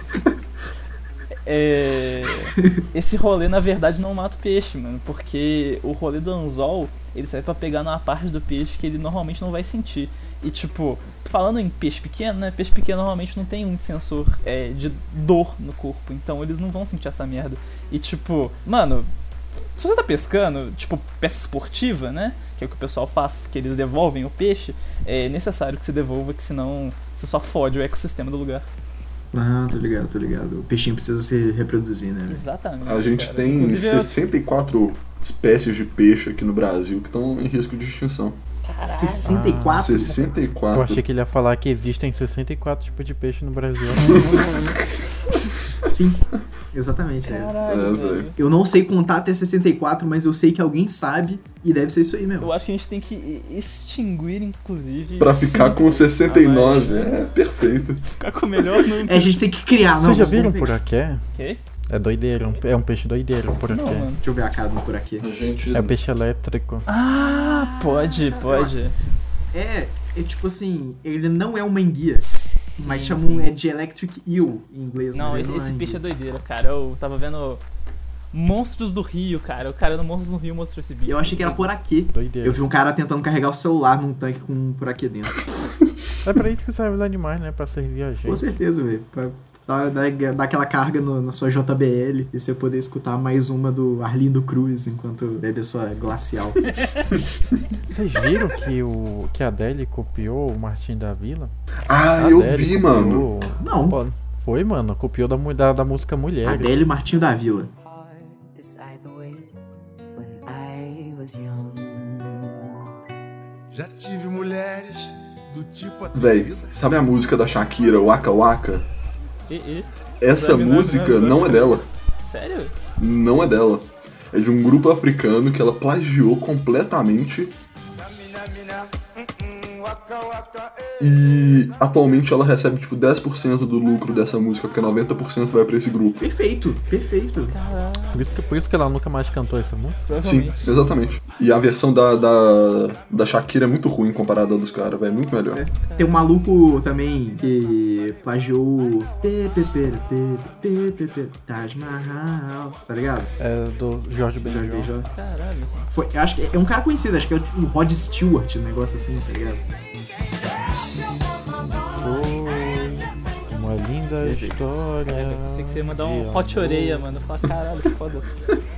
é, Esse rolê, na verdade, não mata o peixe, mano. Porque o rolê do anzol, ele serve pra pegar numa parte do peixe que ele normalmente não vai sentir. E, tipo, falando em peixe pequeno, né? Peixe pequeno normalmente não tem um sensor é, de dor no corpo. Então eles não vão sentir essa merda. E, tipo, mano, se você tá pescando, tipo, peça esportiva, né? Que é o que o pessoal faz, que eles devolvem o peixe. É necessário que você devolva, que senão você só fode o ecossistema do lugar. Ah, tô ligado, tô ligado. O peixinho precisa se reproduzir, né? velho? Exatamente. A gente Ah, cara. tem Inclusive, eu- 64 espécies de peixe aqui no Brasil que estão em risco de extinção. 64? 64. Eu achei que ele ia falar que existem 64 tipos de peixe no Brasil. Ah, Sim, exatamente. é. Caralho, É, velho. velho. Eu não sei contar até 64, mas eu sei que alguém sabe e deve ser isso aí mesmo. Eu acho que a gente tem que extinguir, inclusive. Pra ficar cinco com a mais, 69, né? é perfeito. Ficar com o melhor número. É, a gente tem que criar, não. Vocês já vamos viram ver. por aqui? Ok? É doideiro, um- é um peixe doideiro por Não, aqui. mano. Deixa eu ver a cara do por aqui. A gente. É peixe elétrico. Ah, pode, pode. É, é tipo assim, ele não é uma enguia, Sim, mas sim. chamam é de electric eel em inglês. mas Não, ele esse, não esse enguia. bicho é doideira, cara. Eu tava vendo Monstros do Rio, cara. O cara no Monstros do Rio mostrou esse bicho. Eu achei que era por aqui. Eu Doideiro. vi um cara tentando carregar o celular num tanque com um por aqui dentro. É pra isso que serve os animais, né? Pra servir a Com gente. certeza, velho. Pra dar, dar- dar aquela carga no- na sua JBL e você poder escutar mais uma do Arlindo Cruz enquanto bebe a sua glacial. Vocês viram que, o, que a Adele copiou o Martin da Vila? Ah, A eu Adele vi, mano. copiou- Não. Pô, Foi, mano. Copiou da, mu- da, da música Mulher. Adélio Martinho da Vila. hard decide the way when I was young. Já tive mulheres do tipo Véi, atrevida. sabe a música da Shakira, Waka Waka? E, e, Essa Sabe, né? não, música não, não é dela. sério? Não é dela. É de um grupo africano que ela plagiou completamente. E atualmente ela recebe tipo 10% do lucro dessa música, porque 90% vai pra esse grupo. Perfeito, perfeito. Caralho, Por isso, que, por isso que ela nunca mais cantou essa música. Sim, provavelmente. exatamente. E a versão da, da, da Shakira é muito ruim comparada à dos caras, velho. É Muito melhor. É. Tem um maluco também que plagiou o pe- pe- pe- pe- pe- pe- pe- Taj Mahal, tá ligado? É do Jorge Jorge Benjol. Benjol. Caralho. Foi, eu acho que é um cara conhecido, acho que é o tipo Rod Stewart, um negócio assim, tá ligado? Foi uma linda história. Caralho, eu pensei que você ia mandar de um hot amor. oreia, mano. Eu falei, caralho, foda.